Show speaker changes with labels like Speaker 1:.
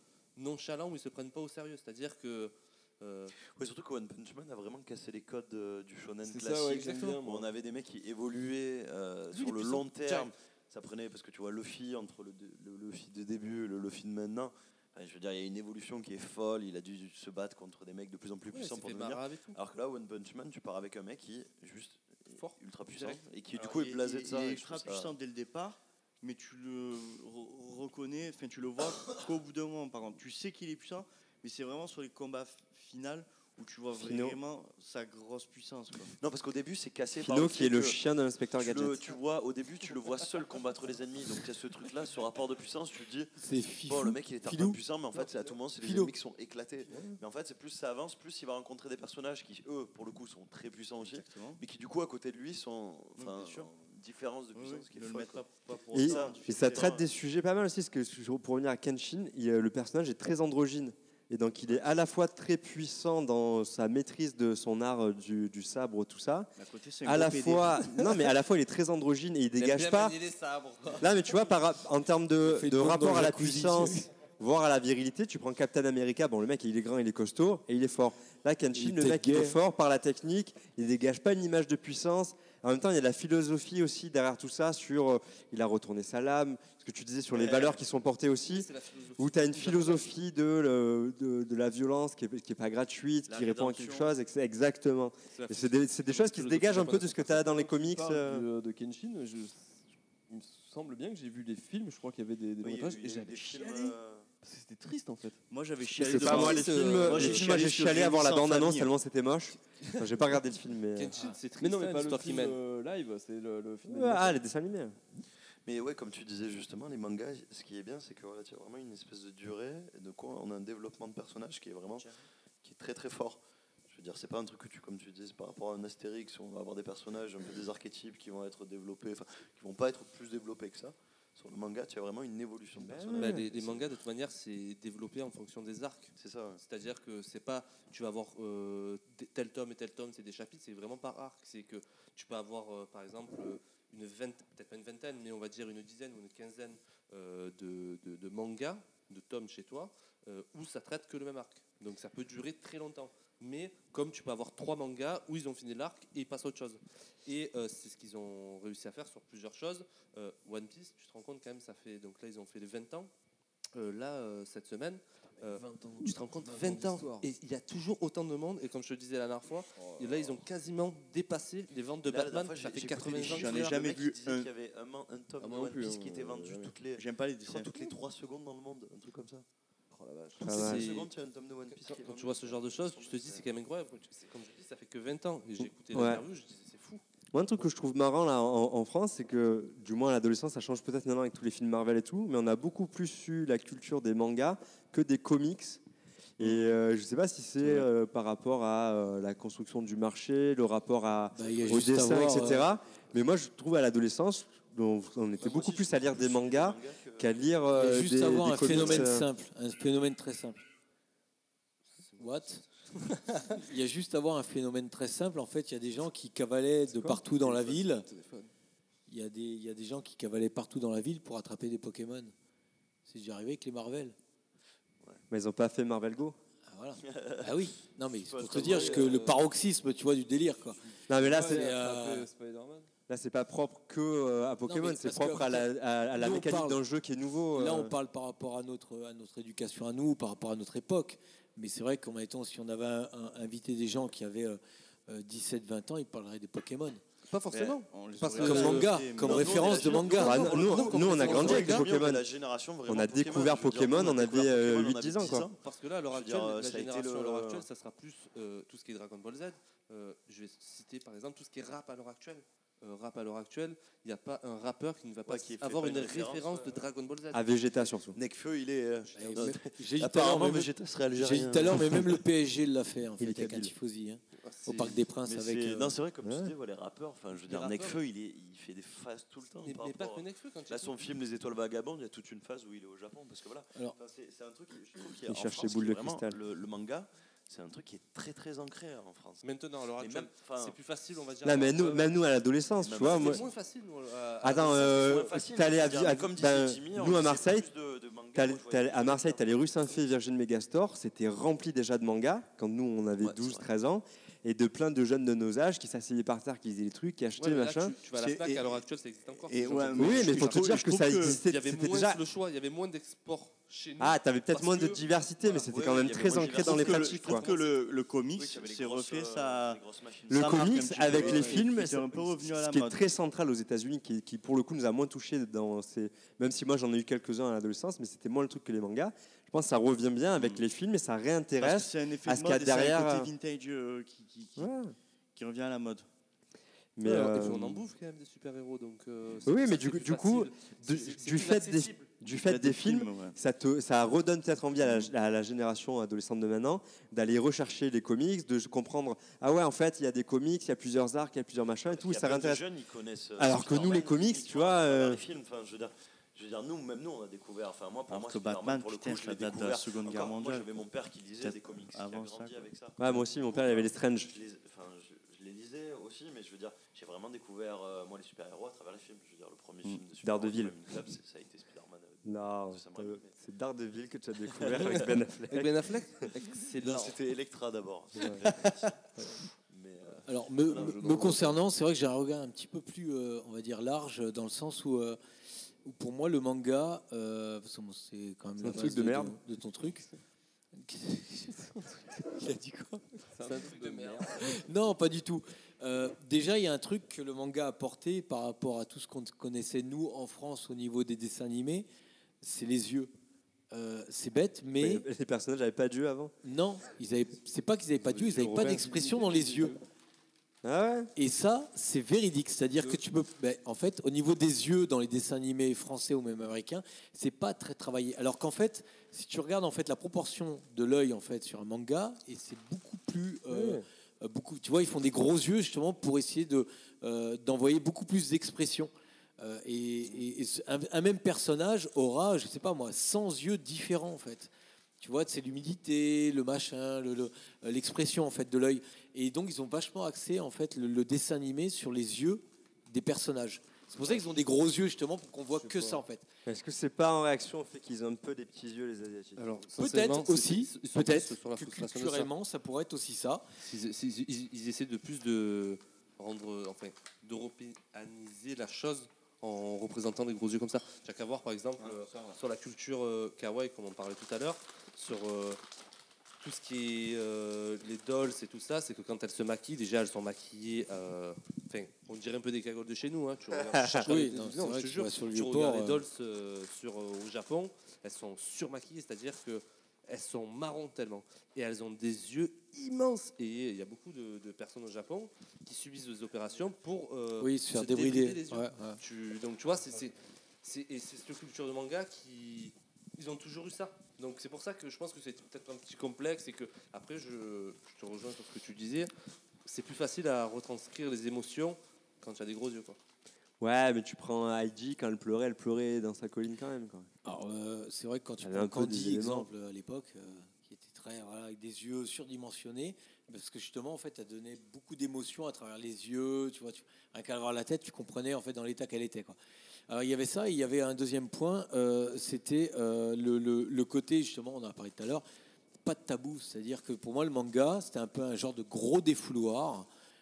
Speaker 1: nonchalant où ils se prennent pas au sérieux. C'est-à-dire que. euh,
Speaker 2: Ouais, surtout que One Punch Man a vraiment cassé les codes euh, du shonen
Speaker 3: C'est
Speaker 2: classique.
Speaker 3: ça, ouais, que j'aime bien.
Speaker 2: Où
Speaker 3: moi.
Speaker 2: on avait des mecs qui évoluaient euh,
Speaker 1: Lui, il
Speaker 2: sur
Speaker 1: est
Speaker 2: le
Speaker 1: puissant.
Speaker 2: long
Speaker 1: Tiens.
Speaker 2: terme. Ça prenait, parce que tu vois, Luffy, entre le, dé- le Luffy de début et le Luffy de maintenant, enfin, je veux dire, il y a une évolution qui est folle. Il a dû se battre contre des mecs de plus en plus
Speaker 1: ouais,
Speaker 2: puissants
Speaker 1: c'est
Speaker 2: pour
Speaker 1: fait
Speaker 2: devenir.
Speaker 1: Mara avec tout.
Speaker 2: Alors que là, One Punch Man, tu pars avec un mec qui est juste
Speaker 1: Fort.
Speaker 2: ultra puissant
Speaker 1: Direct.
Speaker 2: et qui, du
Speaker 4: Alors,
Speaker 2: coup,
Speaker 4: il
Speaker 2: est blasé de ça.
Speaker 4: Il est
Speaker 2: et je trouve
Speaker 4: ultra
Speaker 2: ça-
Speaker 4: puissant dès le départ, mais tu le re- reconnais, enfin tu le vois qu'au bout d'un moment, par contre. Tu sais qu'il est puissant, mais c'est vraiment sur les combats finaux où tu vois
Speaker 5: Finaux.
Speaker 4: vraiment sa grosse puissance. quoi.
Speaker 2: Non, parce qu'au début, c'est cassé par.
Speaker 5: Philo,
Speaker 2: fait
Speaker 5: qui est le
Speaker 2: que-
Speaker 5: chien de l'inspecteur
Speaker 2: tu, le-
Speaker 5: Gadget.
Speaker 2: tu vois, au début, tu le vois seul combattre les ennemis. Donc, il y a ce truc-là, ce rapport de puissance. Tu te dis,
Speaker 6: C'est fifou.
Speaker 2: bon, le mec, il est un peu
Speaker 6: Filou.
Speaker 2: puissant, mais en fait, c'est à tout moment, c'est les
Speaker 6: Filou.
Speaker 2: ennemis qui sont éclatés. Mais en fait, c'est plus ça avance, plus il va rencontrer des personnages qui, eux, pour le coup, sont très puissants aussi,
Speaker 4: Exactement.
Speaker 2: mais qui, du coup, à côté de lui, sont. Enfin,
Speaker 4: bien sûr.
Speaker 2: en différence de
Speaker 4: Oui,
Speaker 2: puissance
Speaker 4: oui,
Speaker 2: qui est
Speaker 4: ne le
Speaker 2: folle,
Speaker 4: mettent
Speaker 2: quoi.
Speaker 4: pas- pas pour
Speaker 5: Et,
Speaker 4: autant,
Speaker 5: et
Speaker 4: tu
Speaker 5: ça
Speaker 4: fais-
Speaker 5: traite des sujets pas mal aussi, parce que je- pour revenir à Kenshin, il, euh, le personnage est très androgyne. Et donc il est à la fois très puissant dans sa maîtrise de son art euh, du, du sabre, tout ça.
Speaker 4: À côté, c'est un
Speaker 5: À
Speaker 4: gros
Speaker 5: la
Speaker 4: PD.
Speaker 5: fois, non mais à la fois il est très androgyne et il
Speaker 1: Il aime
Speaker 5: dégage
Speaker 1: bien
Speaker 5: pas.
Speaker 1: manier les sabres, quoi.
Speaker 5: Là mais tu vois, par, rap- en termes de,
Speaker 6: Il fait
Speaker 5: de
Speaker 6: une bombe dans
Speaker 5: rapport
Speaker 6: le
Speaker 5: à la
Speaker 6: jacuzzi,
Speaker 5: puissance, voire à la virilité, tu prends Captain America, bon le mec il est grand, il est costaud et il est fort. Là Kenshin,
Speaker 6: Il
Speaker 5: le
Speaker 6: était
Speaker 5: mec il est
Speaker 6: gay.
Speaker 5: fort par la technique, il dégage pas une image de puissance. En même temps, il y a de la philosophie aussi derrière tout ça sur euh, il a retourné sa lame, ce que tu disais sur les valeurs qui sont portées aussi
Speaker 1: C'est la philosophie.
Speaker 5: où tu as une philosophie de, le- de, de la violence qui n'est pas gratuite,
Speaker 4: La
Speaker 5: qui répond à quelque
Speaker 4: rédemption.
Speaker 5: chose, et que c'est- exactement.
Speaker 1: C'est la
Speaker 5: Et C'est des, c'est des choses qui se
Speaker 1: philosophie
Speaker 5: dégagent un peu de
Speaker 1: japonaise.
Speaker 5: ce que tu as dans les comics.
Speaker 3: parle
Speaker 5: euh.
Speaker 3: de, de Kenshin, je, il me semble bien que j'ai vu les films, je crois qu'il y avait des, des
Speaker 2: Oui, il y a
Speaker 3: montages,
Speaker 2: eu- il
Speaker 3: et
Speaker 2: y a eu
Speaker 3: j'avais
Speaker 2: des films,
Speaker 3: chialé.
Speaker 2: euh,
Speaker 3: C'était triste en fait.
Speaker 4: Moi, j'avais chialé.
Speaker 5: C'est pas
Speaker 4: devant-
Speaker 5: moi les films,
Speaker 3: euh,
Speaker 5: moi
Speaker 4: moi,
Speaker 5: j'ai
Speaker 4: j'ai
Speaker 5: chialé,
Speaker 4: chialé
Speaker 5: j'ai
Speaker 4: sur
Speaker 5: chialé à voir la
Speaker 4: Rémi sans
Speaker 5: bande-annonce
Speaker 4: famille.
Speaker 5: tellement c'était moche. Enfin, j'ai pas regardé le film, mais. euh,
Speaker 1: Kenshin, c'est triste,
Speaker 3: Mais non, mais
Speaker 1: hein,
Speaker 3: pas le
Speaker 1: l'histoire qui
Speaker 3: film
Speaker 1: mène.
Speaker 3: euh, live, c'est le, le film.
Speaker 5: ouais,
Speaker 3: animé.
Speaker 5: Ah, les dessins animés.
Speaker 2: Mais ouais, comme tu disais justement, les mangas, ce qui est bien, c'est que voilà, tu as vraiment une espèce de durée, et de quoi on a un développement de personnage qui est vraiment qui est très très fort. Je veux dire, c'est pas un truc que tu, comme tu disais, c'est par rapport à un Astérix, on va avoir des personnages, un peu des archétypes qui vont être développés, enfin, qui vont pas être plus développés que ça. Sur le manga, tu as vraiment une évolution de personnage.
Speaker 1: Bah, les, les mangas, de toute manière, c'est développé en fonction des arcs.
Speaker 2: C'est ça.
Speaker 1: C'est-à-dire que c'est pas, tu vas avoir euh, t- tel tome et tel tome, c'est des chapitres, c'est vraiment par arc. C'est que tu peux avoir, euh, par exemple, euh, une vingtaine, peut-être pas une vingtaine, mais on va dire une dizaine ou une quinzaine euh, de, de- de mangas, de tomes chez toi, euh, où ça traite que le même arc. Donc ça peut durer très longtemps. Mais comme tu peux avoir trois mangas où ils ont fini l'arc et ils passent à autre chose. Et euh, c'est ce qu'ils ont réussi à faire sur plusieurs choses. Euh, One Piece, tu te rends compte quand même, ça fait. Donc là, ils ont fait les 20 ans. Euh, là, euh, cette semaine, euh, tu te rends compte, 20 ans. Et il y a toujours autant de monde. Et comme je te le disais la dernière fois, et là, ils ont quasiment dépassé les ventes de
Speaker 2: Oh. Là, la
Speaker 1: Batman.
Speaker 2: dernière fois,
Speaker 1: ça fait
Speaker 2: j'ai-
Speaker 1: 80 ans.
Speaker 2: j'en ai
Speaker 1: que c'est
Speaker 2: jamais
Speaker 1: là. Le mec,
Speaker 2: vu
Speaker 1: il disait
Speaker 2: un.
Speaker 1: qu'il y
Speaker 2: avait un, man- un tome
Speaker 1: Ah,
Speaker 2: de
Speaker 1: moi non
Speaker 2: One
Speaker 1: plus,
Speaker 2: Piece
Speaker 1: hein,
Speaker 2: qui était vendu
Speaker 1: jamais.
Speaker 2: toutes les.
Speaker 1: J'aime pas les
Speaker 2: je crois
Speaker 1: dessins.
Speaker 2: toutes les 3 secondes dans le monde, un truc comme ça. Oh la vache.
Speaker 1: Ah ouais.
Speaker 2: 3
Speaker 1: C'est-
Speaker 2: secondes, tu as un tome de One Piece.
Speaker 1: Quand tu vois ce genre de choses, tu te dis c'est quand même incroyable. C'est Comme je dis, ça fait que 20 ans. Et j'ai écouté
Speaker 5: Ouais.
Speaker 1: l'interview, je disais c'est fou.
Speaker 5: Moi, un truc que je trouve marrant là, en, en France, c'est que, du moins à l'adolescence, ça change peut-être maintenant avec tous les films Marvel et tout, mais on a beaucoup plus eu la culture des mangas que des comics. Et euh, je sais pas si c'est euh, par rapport à euh, la construction du marché, le rapport à,
Speaker 2: Bah,
Speaker 6: il y a
Speaker 5: au
Speaker 6: juste à
Speaker 5: dessin,
Speaker 6: voir,
Speaker 5: etc.
Speaker 6: euh,
Speaker 5: Mais moi, je trouve à l'adolescence, on, on était beaucoup plus à lire des mangas qu'à lire
Speaker 6: Il y
Speaker 5: euh,
Speaker 6: a juste
Speaker 5: des,
Speaker 6: avoir
Speaker 5: des
Speaker 6: un
Speaker 5: comics,
Speaker 6: phénomène
Speaker 5: euh.
Speaker 6: simple, un phénomène très simple. What Il y a juste avoir un phénomène très simple. En fait, il y a des gens qui cavalaient de partout dans la ville. Il y, a des, il y a des gens qui cavalaient partout dans la ville pour attraper des Pokémon. C'est déjà arrivé avec les Marvel.
Speaker 5: Mais ils n'ont pas fait Marvel Go.
Speaker 6: Ah, voilà. Ah oui. Non, mais c'est pour te
Speaker 5: attraper,
Speaker 6: dire que le
Speaker 5: euh,
Speaker 6: paroxysme, tu vois, du délire. Quoi.
Speaker 5: Non, mais là, c'est-
Speaker 6: euh,
Speaker 5: Là, c'est pas propre que euh, à Pokémon,
Speaker 6: mais
Speaker 5: c'est
Speaker 6: parce que,
Speaker 5: propre à la, à- à la
Speaker 6: nous, on
Speaker 5: mécanique
Speaker 6: parle-
Speaker 5: d'un jeu qui est nouveau.
Speaker 6: Là,
Speaker 5: euh.
Speaker 6: on parle par rapport à notre, à notre éducation à nous, par rapport à notre époque. Mais c'est vrai qu'en étant, si on avait un- un- invité des gens qui avaient 17-20 ans, ils parleraient des Pokémon.
Speaker 1: Pas forcément.
Speaker 6: on les
Speaker 5: Parce
Speaker 6: aurait comme
Speaker 5: que-
Speaker 6: manga, comme référence de manga. Ah,
Speaker 5: Bah, nous, nous, on a grandi avec les Pokémon.
Speaker 2: la génération vraiment
Speaker 5: On a
Speaker 2: Pokémon,
Speaker 5: découvert
Speaker 2: je veux dire,
Speaker 5: Pokémon,
Speaker 2: nous, on
Speaker 5: on
Speaker 2: a
Speaker 5: avait
Speaker 2: découvert
Speaker 5: euh,
Speaker 2: Pokémon, on avait
Speaker 5: 8-10 ans.
Speaker 2: 10
Speaker 5: quoi.
Speaker 2: ans.
Speaker 1: Parce que là, à l'heure
Speaker 2: Je veux
Speaker 1: actuelle,
Speaker 2: dire, euh,
Speaker 1: la
Speaker 2: ça a été
Speaker 1: génération à
Speaker 2: le-
Speaker 1: l'heure actuelle, ça sera plus euh, tout ce qui est Dragon Ball Z. Euh, je vais citer par exemple tout ce qui est rap à l'heure actuelle. Euh, rap à l'heure actuelle, il n'y a pas un rappeur qui ne va pas
Speaker 2: qui fait
Speaker 1: avoir
Speaker 2: pas
Speaker 1: une
Speaker 2: une référence, euh,
Speaker 1: référence, de Dragon Ball Z. Ah,
Speaker 5: À Vegeta surtout.
Speaker 2: Nekfeu, il est. euh,
Speaker 6: Mais- J'ai dit tout à l'heure,
Speaker 2: Apparemment,
Speaker 6: mais-
Speaker 2: Vegeta serait
Speaker 6: J'ai dit
Speaker 2: algérien.
Speaker 6: tout à l'heure, mais même le PSG l'a fait, en fait,
Speaker 2: Il est
Speaker 6: avec un
Speaker 2: kabyle.
Speaker 6: tifosi. hein,
Speaker 2: C'est-
Speaker 6: au Parc des Princes
Speaker 2: mais
Speaker 6: avec.
Speaker 2: c'est-
Speaker 6: euh,
Speaker 2: Non, c'est vrai, comme
Speaker 6: ouais.
Speaker 2: tu dis, voilà, les rappeurs, enfin, je veux
Speaker 6: Les
Speaker 2: dire,
Speaker 6: rappeurs.
Speaker 2: Nekfeu, il, est- il fait des phases tout le temps.
Speaker 1: Mais-
Speaker 2: par
Speaker 1: mais pas
Speaker 2: rapport
Speaker 1: que
Speaker 2: à-
Speaker 1: Nekfeu, quand tu
Speaker 2: Là,
Speaker 1: écoutes.
Speaker 2: son film Les Étoiles Vagabondes, il y a toute une phase où il est au Japon. Parce que voilà,
Speaker 6: Alors-
Speaker 2: enfin, c'est c'est un truc, qui- je trouve qu'il y
Speaker 5: Il
Speaker 2: a. en
Speaker 5: cherche
Speaker 2: France
Speaker 5: les boules
Speaker 2: qui est
Speaker 5: de
Speaker 2: vraiment-
Speaker 5: cristal.
Speaker 2: Le, le manga, c'est un truc qui est très très ancré hein, en France.
Speaker 1: Maintenant, à l'heure
Speaker 2: Et
Speaker 1: actuelle,
Speaker 2: même, enfin,
Speaker 1: c'est plus facile, on va dire.
Speaker 5: Là, mais nous,
Speaker 1: Euh,
Speaker 5: même nous à l'adolescence, tu
Speaker 1: Même
Speaker 5: vois.
Speaker 1: c'était
Speaker 5: moi-
Speaker 1: moins facile, nous, à- à-
Speaker 5: Attends,
Speaker 1: à-
Speaker 5: euh,
Speaker 1: moins facile,
Speaker 5: t'es allé à,
Speaker 1: c'est-à-dire,
Speaker 5: à-
Speaker 1: comme disait
Speaker 5: ben,
Speaker 1: Jimmy, on
Speaker 5: nous à
Speaker 1: lisait
Speaker 5: Marseille,
Speaker 1: plus de- de mangas,
Speaker 5: t'es allé-
Speaker 1: moi, je
Speaker 5: t'es allé- à Marseille, t'allais rue Saint-Fé, Virgin Megastore, c'était rempli déjà de mangas quand nous on avait 12, 13 ans, et de plein de jeunes de nos âges qui s'asseyaient par terre, qui lisaient les trucs, qui achetaient
Speaker 1: Ouais, mais là,
Speaker 5: machin.
Speaker 1: tu, tu vas à la
Speaker 5: C'est-
Speaker 1: FNAC,
Speaker 5: et-
Speaker 1: à l'heure actuelle, ça existe encore.
Speaker 5: et
Speaker 1: ce genre
Speaker 5: ouais,
Speaker 1: de
Speaker 5: mais
Speaker 1: truc.
Speaker 5: oui, mais faut te dire
Speaker 1: je
Speaker 5: que
Speaker 1: trouve
Speaker 5: ça existait-
Speaker 1: Il y avait
Speaker 5: c'était
Speaker 1: moins
Speaker 5: déjà-
Speaker 1: le choix, il y avait moins d'export chez nous.
Speaker 5: Ah, t'avais peut-être
Speaker 1: parce
Speaker 5: moins de
Speaker 1: que-
Speaker 5: diversité, mais c'était quand même très ancré dans les pratiques.
Speaker 4: Je trouve
Speaker 5: quoi.
Speaker 4: que le, le comics
Speaker 2: Oui, t'avais les
Speaker 4: s'est
Speaker 2: grosses,
Speaker 4: refait
Speaker 2: euh,
Speaker 4: ça.
Speaker 5: Le
Speaker 4: ça marque un
Speaker 5: comics
Speaker 4: petit peu,
Speaker 5: avec
Speaker 4: ouais,
Speaker 5: les
Speaker 4: ouais.
Speaker 5: films,
Speaker 4: C'était
Speaker 5: c'est
Speaker 4: un peu revenu à
Speaker 5: ce
Speaker 4: la
Speaker 5: qui est
Speaker 4: mode.
Speaker 5: très central aux États-Unis, qui, qui, pour le coup nous a moins touché dans ces. Même si moi j'en ai eu quelques-uns à l'adolescence, mais c'était moins le truc que les mangas. Je pense que ça revient bien avec
Speaker 4: Mm.
Speaker 5: les films et ça
Speaker 4: Parce que
Speaker 5: réintéresse
Speaker 4: c'est un effet
Speaker 5: à
Speaker 4: de
Speaker 5: ce qu'il y a
Speaker 4: mode et c'est un
Speaker 5: derrière.
Speaker 4: côté vintage euh, qui, qui- qui- qui revient à la mode.
Speaker 5: Mais,
Speaker 1: Ouais,
Speaker 5: euh,
Speaker 1: et puis on en bouffe quand même des super-héros. donc. euh, c'est
Speaker 5: oui,
Speaker 1: pour ça
Speaker 5: mais
Speaker 1: que
Speaker 5: du,
Speaker 1: c'est
Speaker 5: coup-
Speaker 1: plus
Speaker 5: du coup,
Speaker 1: facile. C'est-
Speaker 5: du,
Speaker 1: c'est
Speaker 5: du
Speaker 1: plus
Speaker 5: fait des,
Speaker 1: accessible.
Speaker 5: du fait des films, ça, te, ça redonne peut-être envie à la, à la génération adolescente de maintenant d'aller rechercher les comics, de comprendre ah ouais en fait il y a des comics, il y a plusieurs arcs, il y a plusieurs machins et tout,
Speaker 2: Il y a
Speaker 5: ça
Speaker 2: plein de
Speaker 5: réintéresse.
Speaker 2: jeunes, ils connaissent, euh,
Speaker 5: Alors que nous les
Speaker 2: Spider-Man,
Speaker 5: comics, tu vois, euh,
Speaker 2: les films, enfin, je veux dire, je veux dire, nous, même nous, on a découvert. Enfin, moi, pour
Speaker 4: Alors
Speaker 2: moi,
Speaker 4: que
Speaker 2: Spider-Man,
Speaker 4: Batman,
Speaker 2: pour le
Speaker 4: putain,
Speaker 2: coup, je
Speaker 4: ça
Speaker 2: l'ai
Speaker 4: date de la
Speaker 2: découvert.
Speaker 4: Seconde
Speaker 2: Encore,
Speaker 4: Guerre
Speaker 2: Moi,
Speaker 4: mondiale,
Speaker 2: j'avais mon père qui lisait
Speaker 4: peut-être
Speaker 2: des comics, qui a
Speaker 4: avant
Speaker 2: grandi
Speaker 4: ça, quoi.
Speaker 2: avec ça.
Speaker 5: Ouais, moi aussi, mon père, il avait les Strange.
Speaker 2: Je les, enfin, je, je les lisais aussi, mais je veux dire, j'ai vraiment découvert euh, moi les super-héros à travers les films. Je veux dire, le premier film de super
Speaker 5: Mm. Daredevil.
Speaker 2: ça a été Spider-Man. euh,
Speaker 5: Non,
Speaker 2: ça me
Speaker 5: t'as-
Speaker 2: rappelle.
Speaker 5: c'est Daredevil que tu as découvert avec Ben Affleck.
Speaker 1: Avec Ben Affleck
Speaker 2: Non,
Speaker 1: Excellent.
Speaker 2: C'était Electra d'abord.
Speaker 6: Ouais.
Speaker 2: Mais, euh,
Speaker 6: Alors, me,
Speaker 2: voilà, je
Speaker 6: me
Speaker 2: dois-
Speaker 6: concernant, c'est vrai que j'ai un regard un petit peu plus, euh, on va dire, large, euh, dans le sens où, euh, où pour moi, le manga, euh, parce que moi, c'est quand même
Speaker 5: C'est
Speaker 6: la
Speaker 5: un truc
Speaker 6: base
Speaker 5: de merde.
Speaker 6: De, ton truc. Il a dit quoi
Speaker 1: C'est un truc de merde.
Speaker 6: Non, pas du tout. Euh, déjà, il y a un truc que le manga a apporté par rapport à tout ce qu'on connaissait nous en France au niveau des dessins animés, c'est les yeux. Euh, c'est bête, mais
Speaker 5: Les personnages n'avaient pas d'yeux avant.
Speaker 6: non, ils avaient, c'est pas qu'ils n'avaient pas d'yeux, ils n'avaient pas
Speaker 5: Robert.
Speaker 6: d'expression dans les yeux. Et ça, c'est véridique, c'est-à-dire que tu peux, ben, en fait, au niveau des yeux dans les dessins animés français ou même américains, c'est pas très travaillé. Alors qu'en fait, si tu regardes en fait la proportion de l'œil en fait sur un manga, et c'est beaucoup plus, euh,
Speaker 5: Ouais.
Speaker 6: euh, beaucoup, tu vois, ils font des gros yeux justement pour essayer de euh, d'envoyer beaucoup plus d'expression. Euh, et et- et ce- un, un même personnage aura, je sais pas moi, 100 yeux différents en fait. Tu vois, c'est l'humidité, le machin, le- le- euh, l'expression en fait de l'œil. Et donc ils ont vachement axé en fait le, le dessin animé sur les yeux des personnages. C'est pour ça qu'ils ont des gros yeux justement pour qu'on voit que ça en fait.
Speaker 5: Est-ce que c'est pas en réaction au fait qu'ils ont un peu des petits yeux, les Asiatiques
Speaker 1: Alors,
Speaker 6: Peut-être aussi, peut-être
Speaker 1: sur la
Speaker 6: que
Speaker 1: frustration de
Speaker 6: culturellement ça pourrait être aussi ça.
Speaker 1: Ils, ils- ils- ils essaient de plus de rendre, enfin, d'européaniser la chose en représentant les gros yeux comme ça. J'ai qu'à voir, par exemple, euh, sur la culture euh, kawaii, comme on parlait tout à l'heure, sur euh, tout ce qui est euh, les dolls et tout ça, c'est que quand elles se maquillent, déjà, elles sont maquillées, euh, enfin, on dirait un peu des cagoles de chez nous. hein. Tu regardes, tu cherches
Speaker 6: Oui,
Speaker 1: les-
Speaker 6: non, c'est
Speaker 1: non,
Speaker 6: vrai
Speaker 1: je te
Speaker 6: que tu
Speaker 1: jure,
Speaker 6: vas sur le
Speaker 1: tu
Speaker 6: Vieux-Port,
Speaker 1: regardes
Speaker 6: euh,
Speaker 1: les dolls euh, sur, euh, au Japon, elles sont surmaquillées, c'est-à-dire que elles sont marron tellement. Et elles ont des yeux immenses. Et il y a beaucoup de, de personnes au Japon qui subissent des opérations pour euh,
Speaker 6: Oui, se faire débrider.
Speaker 1: les yeux.
Speaker 6: Ouais, ouais.
Speaker 1: Tu- donc tu vois, c'est c'est- c'est- et c'est cette culture de manga qui... Ils ont toujours eu ça. Donc c'est pour ça que je pense que c'est peut-être un petit complexe et que après je, je te rejoins sur ce que tu disais. C'est plus facile à retranscrire les émotions quand tu as des gros yeux. Quoi.
Speaker 5: Ouais, mais tu prends Heidi, quand elle pleurait, elle pleurait dans sa colline quand même. Quoi.
Speaker 6: Alors, euh, c'est vrai que quand tu
Speaker 5: Elle a
Speaker 6: prends
Speaker 5: un peu des
Speaker 6: Candy,
Speaker 5: éléments.
Speaker 6: exemple, à l'époque, euh, qui était très, voilà, avec des yeux surdimensionnés, parce que justement, en fait, elle donnait beaucoup d'émotions à travers les yeux, tu vois, tu, rien qu'à voir la tête, tu comprenais, en fait, dans l'état qu'elle était, quoi. Alors, il y avait ça, et il y avait un deuxième point, euh, c'était euh, le, le- le côté, justement, on en a parlé tout à l'heure, pas de tabou, c'est-à-dire que pour moi, le manga, c'était un peu un genre de gros défouloir,